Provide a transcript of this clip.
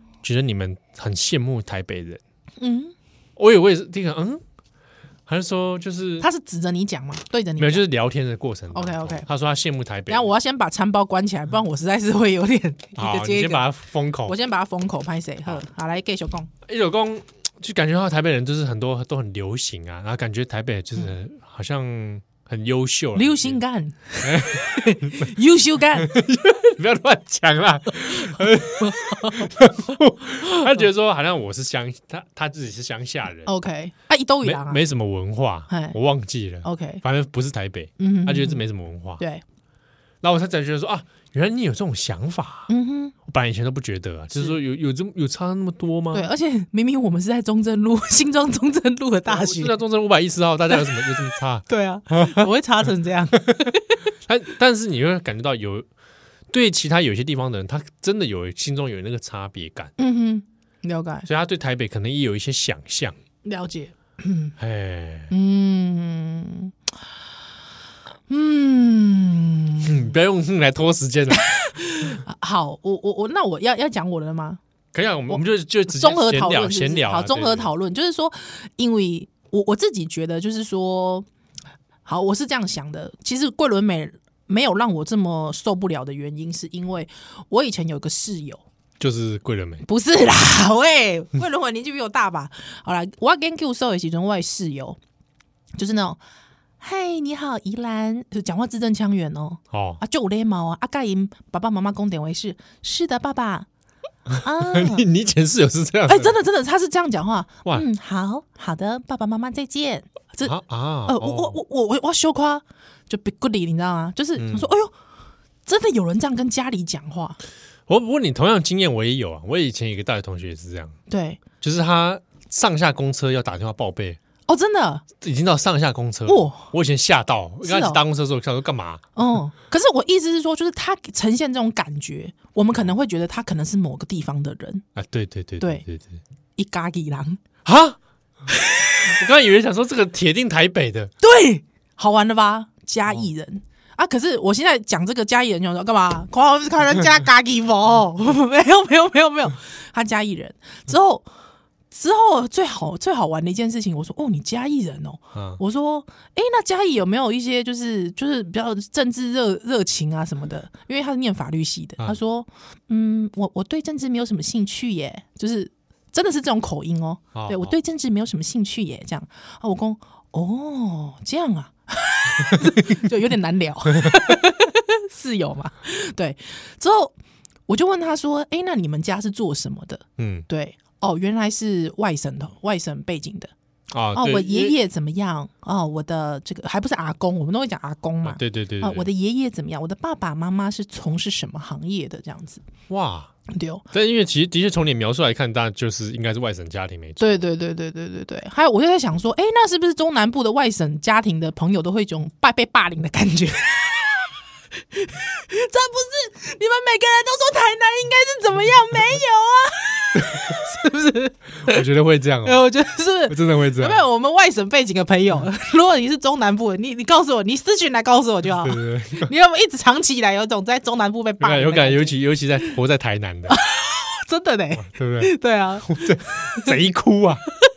觉得你们很羡慕台北人。嗯，我以为是第一个，嗯，还是说就是他是指着你讲嘛，对着你没有，讲。就是聊天的过程当中。 OK，OK 他说他羡慕台北人。然后我要先把餐包关起来，不然我实在是会有点一 好，个你接一先个。把它封口我。先把它封口拍谁？呵，好来继续讲。一有公就感觉到台北人就是很多都很流行啊，然后感觉台北就是好像很优秀啊，嗯流行感，优秀感， 不要乱讲 啦。 他觉得说好像我是乡，他他自己是乡下人， OK，啊，伊都有没人啊没什么文化哎，我忘记了， ，OK，反正不是台北，嗯哼，他觉得这没什么文化。对，然后我才才觉得说啊，原来你有这种想法啊，嗯哼，我本来以前都不觉得啊，就是说有有这么有差那么多吗？对，啊而且明明我们是在中正路，新庄中正路的大学是，在中正五百一十号，大家有什么有什么差？ 对啊，我会差成这样，但但是你会感觉到有对其他有些地方的人，他真的有心中有那个差别 感，嗯哼，了解，所以他对台北可能也有一些想象。了解，哎，嗯，嗯， 嗯，不要用哼来拖时间了，好，我我我，那我要要讲我的了吗？可以啊，我们我们就就直接综合闲讨聊论是不是，闲聊啊，好，综合论讨论就是说，因为我我自己觉得就是说，好，我是这样想的。其实桂纶镁没有让我这么受不了的原因，是因为我以前有个室友，就是桂纶镁，不是啦， 喂，桂纶镁年纪比我大吧？好啦，我要跟 Q 受的其中外室友，就是那种。嗨，你好，宜兰，就讲话字正腔圆哦。哦，啊，就有礼貌啊。啊，盖因爸爸妈妈公点为是，是的，爸爸。啊， 你你以前室友是这样的， 哎、真的真的，他是这样讲话。哇嗯，好好的，爸爸妈妈再见。这、啊啊，呃，我我哦我我我我要羞夸，就 big good 你知道吗？就是嗯他说，哎呦，真的有人这样跟家里讲话，我不过你同样经验我也有啊，我以前有一个大学同学也是这样，对，就是他上下公车要打电话报备，哦，真的，已经到上下公车了，哇我以前吓到，是刚开哦始搭公车的时候想说干嘛？ 嗯。可是我意思是说，就是他呈现这种感觉，我们可能会觉得他可能是某个地方的人，啊，对对对对对对。一嘎一狼，啊！我刚才以为想说这个铁定台北的，对，好玩的吧？嘉义人。啊！可是我现在讲这个嘉义人，就说干嘛？夸我夸人家嘉义佛？ 没有没有没有没有，他嘉义人。之后之后最好最好玩的一件事情，我说哦，你嘉义人哦。嗯，我说诶，那嘉义有没有一些就是就是比较政治热热情啊什么的？因为他是念法律系的，啊他说嗯，我我对政治没有什么兴趣耶，就是真的是这种口音哦。哦对我哦对政治没有什么兴趣耶，这样啊，我公哦这样啊， 就有点难聊， 室友嘛，对，之后我就问他说，诶，那你们家是做什么的？嗯对，哦，原来是外省的，外省背景的。啊，哦，对我爷，爷怎么样？哦，我的这个还不是阿公，我们都会讲阿公因为嘛。啊对对对，啊对我的爷爷怎么样？我的爸爸妈妈是从事什么行业的？这样子，哇！对哦，但因为其实的确从你描述来看，当然就是应该是外省家庭没错，对对对对对对对。还有，我就在想说，哎，那是不是中南部的外省家庭的朋友都会有一种霸被霸凌的感觉？这 不是你们每个人都说台南应该是怎么样？没 有我觉得会这样啊，哦，我觉得是不我是？真的会这有样没，有我们外省背景的朋友？ 如果你是中南部的，你你告诉我，你私讯来告诉我就好对。对对， 你有没有一直长期以来有种在中南部被有霸感凌？有感，尤其尤其在活在台南的，真的呢，对不对？对啊， 贼哭啊！